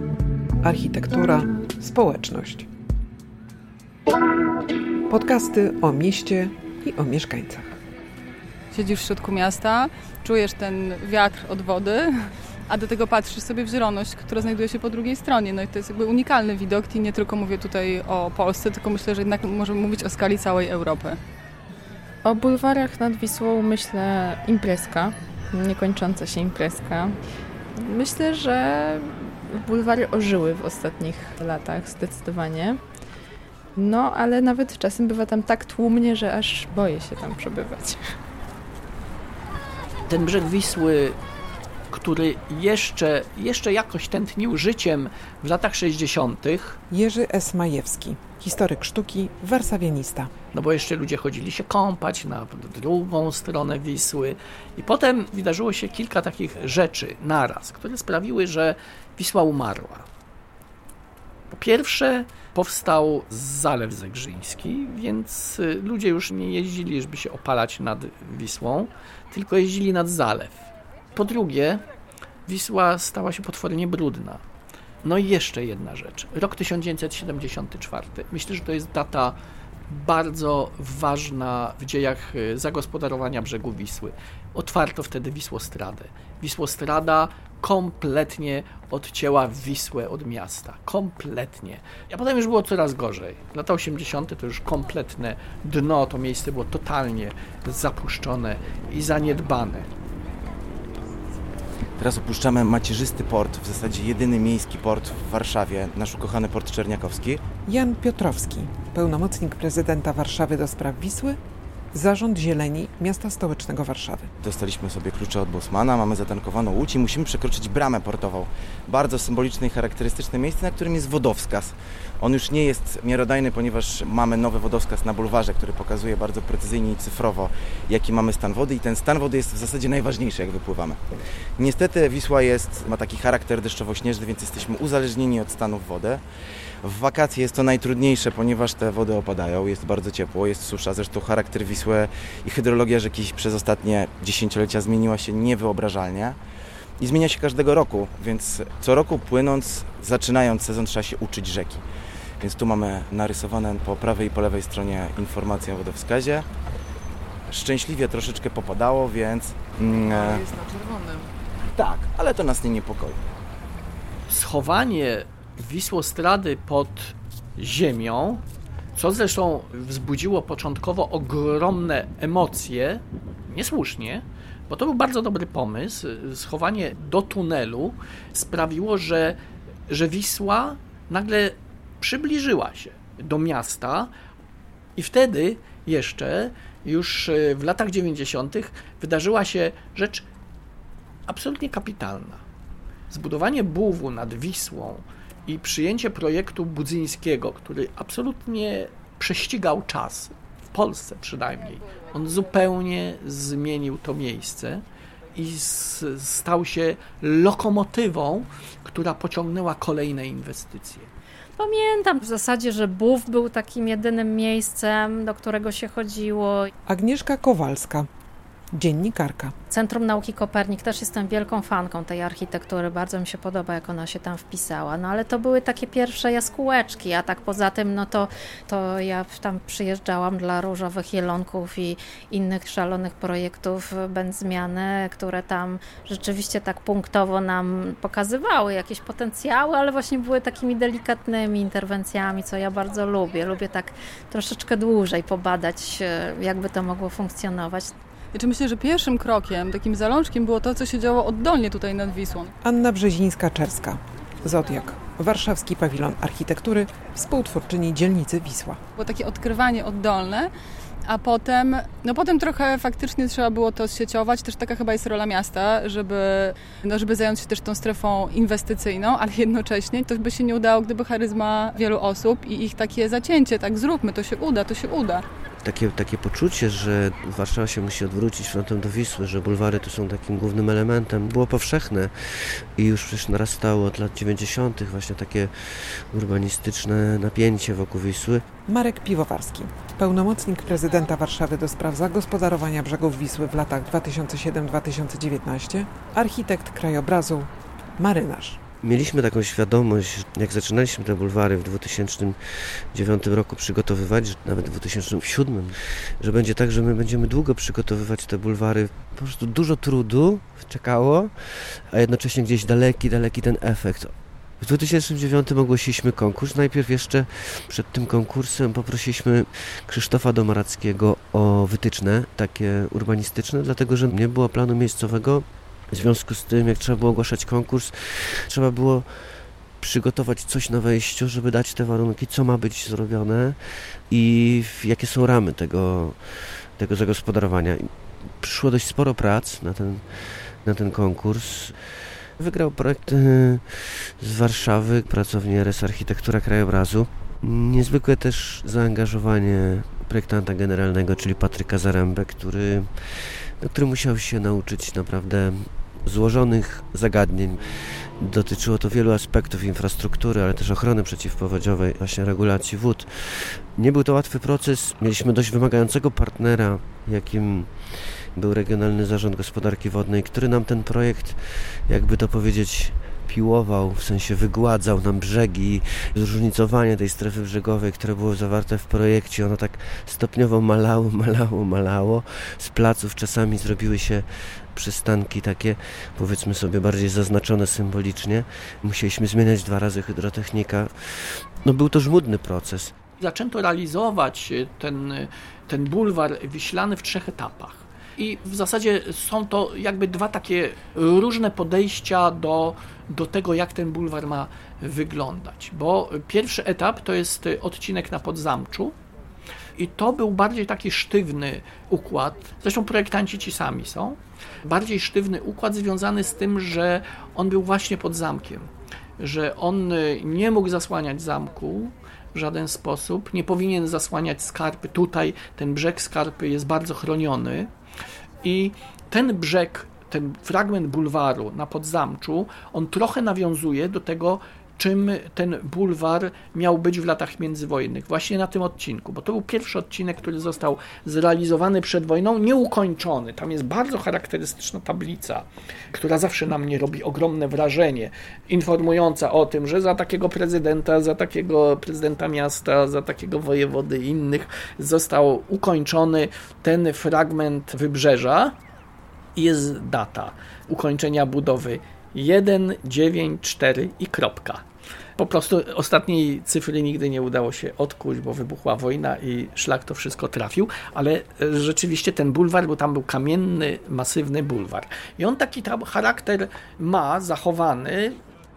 Architektura, społeczność. Podcasty o mieście i o mieszkańcach. Siedzisz w środku miasta, czujesz ten wiatr od wody, a do tego patrzysz sobie w zieloność, która znajduje się po drugiej stronie. No i to jest jakby unikalny widok i nie tylko mówię tutaj o Polsce, tylko myślę, że jednak możemy mówić o skali całej Europy. O bulwarach nad Wisłą myślę imprezka, niekończąca się imprezka. Myślę, że bulwary ożyły w ostatnich latach zdecydowanie. No, ale nawet czasem bywa tam tak tłumnie, że aż boję się tam przebywać. Ten brzeg Wisły, który jeszcze, jeszcze jakoś tętnił życiem w latach 60., Jerzy S. Majewski, historyk sztuki, warszawianista. no bo jeszcze ludzie chodzili się kąpać na drugą stronę Wisły. I potem wydarzyło się kilka takich rzeczy naraz, które sprawiły, że Wisła umarła. Po pierwsze, powstał Zalew Zegrzyński, więc y, ludzie już nie jeździli, żeby się opalać nad Wisłą, tylko jeździli nad zalew. Po drugie, Wisła stała się potwornie brudna. No i jeszcze jedna rzecz. Rok 1974. Myślę, że to jest data bardzo ważna w dziejach y, zagospodarowania brzegu Wisły. Otwarto wtedy Wisłostradę. Wisłostrada kompletnie odcięła Wisłę od miasta. Kompletnie. A potem już było coraz gorzej. Lata 80. to już kompletne dno, to miejsce było totalnie zapuszczone i zaniedbane. Teraz opuszczamy macierzysty port, w zasadzie jedyny miejski port w Warszawie, nasz ukochany port Czerniakowski. Jan Piotrowski, pełnomocnik prezydenta Warszawy do spraw Wisły, Zarząd Zieleni Miasta Stołecznego Warszawy. Dostaliśmy sobie klucze od Bosmana, mamy zatankowaną łódź i musimy przekroczyć bramę portową. Bardzo symboliczne i charakterystyczne miejsce, na którym jest wodowskaz. On już nie jest miarodajny, ponieważ mamy nowy wodowskaz na bulwarze, który pokazuje bardzo precyzyjnie i cyfrowo, jaki mamy stan wody i ten stan wody jest w zasadzie najważniejszy, jak wypływamy. Niestety Wisła jest, ma taki charakter deszczowo-śnieżny, więc jesteśmy uzależnieni od stanów wody. W wakacje jest to najtrudniejsze, ponieważ te wody opadają, jest bardzo ciepło, jest susza. Zresztą charakter Wisły i hydrologia rzeki przez ostatnie dziesięciolecia zmieniła się niewyobrażalnie i zmienia się każdego roku, więc co roku płynąc, zaczynając sezon, trzeba się uczyć rzeki. Więc tu mamy narysowane po prawej i po lewej stronie informacje o wodowskazie. Szczęśliwie troszeczkę popadało, więc mm, Jest na czerwonym. tak, ale to nas nie niepokoi. schowanie Wisłostrady pod ziemią, co zresztą wzbudziło początkowo ogromne emocje, niesłusznie, bo to był bardzo dobry pomysł. Schowanie do tunelu sprawiło, że, że Wisła nagle przybliżyła się do miasta i wtedy jeszcze, już e, w latach 90., wydarzyła się rzecz absolutnie kapitalna zbudowanie buwu nad Wisłą i przyjęcie projektu Budzyńskiego, który absolutnie prześcigał czas, w Polsce przynajmniej, on zupełnie zmienił to miejsce i stał się lokomotywą, która pociągnęła kolejne inwestycje. Pamiętam w zasadzie, że BUF był takim jedynym miejscem, do którego się chodziło. Agnieszka Kowalska, dziennikarka. Centrum Nauki Kopernik, też jestem wielką fanką tej architektury, bardzo mi się podoba, jak ona się tam wpisała. No ale to były takie pierwsze jaskółeczki, a tak poza tym, no to, to ja tam przyjeżdżałam dla różowych jelonków i innych szalonych projektów Będzmiany, które tam rzeczywiście tak punktowo nam pokazywały jakieś potencjały, ale właśnie były takimi delikatnymi interwencjami, co ja bardzo lubię. Lubię tak troszeczkę dłużej pobadać, e, jakby to mogło funkcjonować. Znaczy myślę, że pierwszym krokiem, takim zalążkiem było to, co się działo oddolnie tutaj nad Wisłą. Anna Brzezińska-Czerska, Zodiak, Warszawski Pawilon Architektury, współtwórczyni dzielnicy Wisła. Było takie odkrywanie oddolne, a potem, no potem trochę faktycznie trzeba było to sieciować. Też taka chyba jest rola miasta, żeby, no żeby zająć się też tą strefą inwestycyjną, ale jednocześnie to by się nie udało, gdyby charyzma wielu osób i ich takie zacięcie, tak zróbmy, to się uda, to się uda. Takie, takie poczucie, że Warszawa się musi odwrócić frontem do Wisły, że bulwary tu są takim głównym elementem, było powszechne i już przecież narastało od lat 90. właśnie takie urbanistyczne napięcie wokół Wisły. Marek Piwowarski, pełnomocnik prezydenta Warszawy do spraw zagospodarowania brzegów Wisły w latach 2007-2019, architekt krajobrazu, marynarz. Mieliśmy taką świadomość, jak zaczynaliśmy te bulwary w 2009 roku przygotowywać, nawet w 2007, że będzie tak, że my będziemy długo przygotowywać te bulwary. Po prostu dużo trudu czekało, a jednocześnie gdzieś daleki, daleki ten efekt. W 2009 ogłosiliśmy konkurs. Najpierw jeszcze przed tym konkursem poprosiliśmy Krzysztofa Domarackiego o wytyczne takie urbanistyczne, dlatego że nie było planu miejscowego w związku z tym, jak trzeba było ogłaszać konkurs, trzeba było przygotować coś na wejściu, żeby dać te warunki, co ma być zrobione i jakie są ramy tego, tego zagospodarowania. Przyszło dość sporo prac na ten, na ten konkurs. Wygrał projekt e, z Warszawy, pracownia RS Architektura Krajobrazu. Niezwykłe też zaangażowanie projektanta generalnego, czyli Patryka Zarębę, który, który musiał się nauczyć naprawdę złożonych zagadnień. Dotyczyło to wielu aspektów infrastruktury, ale też ochrony przeciwpowodziowej, właśnie regulacji wód. Nie był to łatwy proces. Mieliśmy dość wymagającego partnera, jakim był Regionalny Zarząd Gospodarki Wodnej, który nam ten projekt, jakby to powiedzieć, piłował, w sensie wygładzał nam brzegi, zróżnicowanie tej strefy brzegowej, które było zawarte w projekcie, ono tak stopniowo malało, malało, malało. Z placów czasami zrobiły się przystanki takie, powiedzmy sobie, bardziej zaznaczone symbolicznie. Musieliśmy zmieniać dwa razy hydrotechnika. No był to żmudny proces. Zaczęto realizować ten, ten bulwar wiślany w trzech etapach. I w zasadzie są to jakby dwa takie różne podejścia do, do tego, jak ten bulwar ma wyglądać. Bo pierwszy etap to jest odcinek na Podzamczu, i to był bardziej taki sztywny układ. Zresztą projektanci ci sami są. Bardziej sztywny układ związany z tym, że on był właśnie pod zamkiem. Że on nie mógł zasłaniać zamku w żaden sposób, nie powinien zasłaniać skarpy. Tutaj ten brzeg skarpy jest bardzo chroniony i ten brzeg, ten fragment bulwaru na Podzamczu, on trochę nawiązuje do tego, czym ten bulwar miał być w latach międzywojennych, właśnie na tym odcinku, bo to był pierwszy odcinek, który został zrealizowany przed wojną, nieukończony. Tam jest bardzo charakterystyczna tablica, która zawsze na mnie robi ogromne wrażenie, informująca o tym, że za takiego prezydenta, za takiego prezydenta miasta, za takiego wojewody i innych został ukończony ten fragment wybrzeża i jest data ukończenia budowy 1, 9, 4 i kropka. Po prostu ostatniej cyfry nigdy nie udało się odkuć, bo wybuchła wojna i szlak to wszystko trafił, ale e, rzeczywiście ten bulwar, bo tam był kamienny, masywny bulwar. I on taki tam charakter ma zachowany.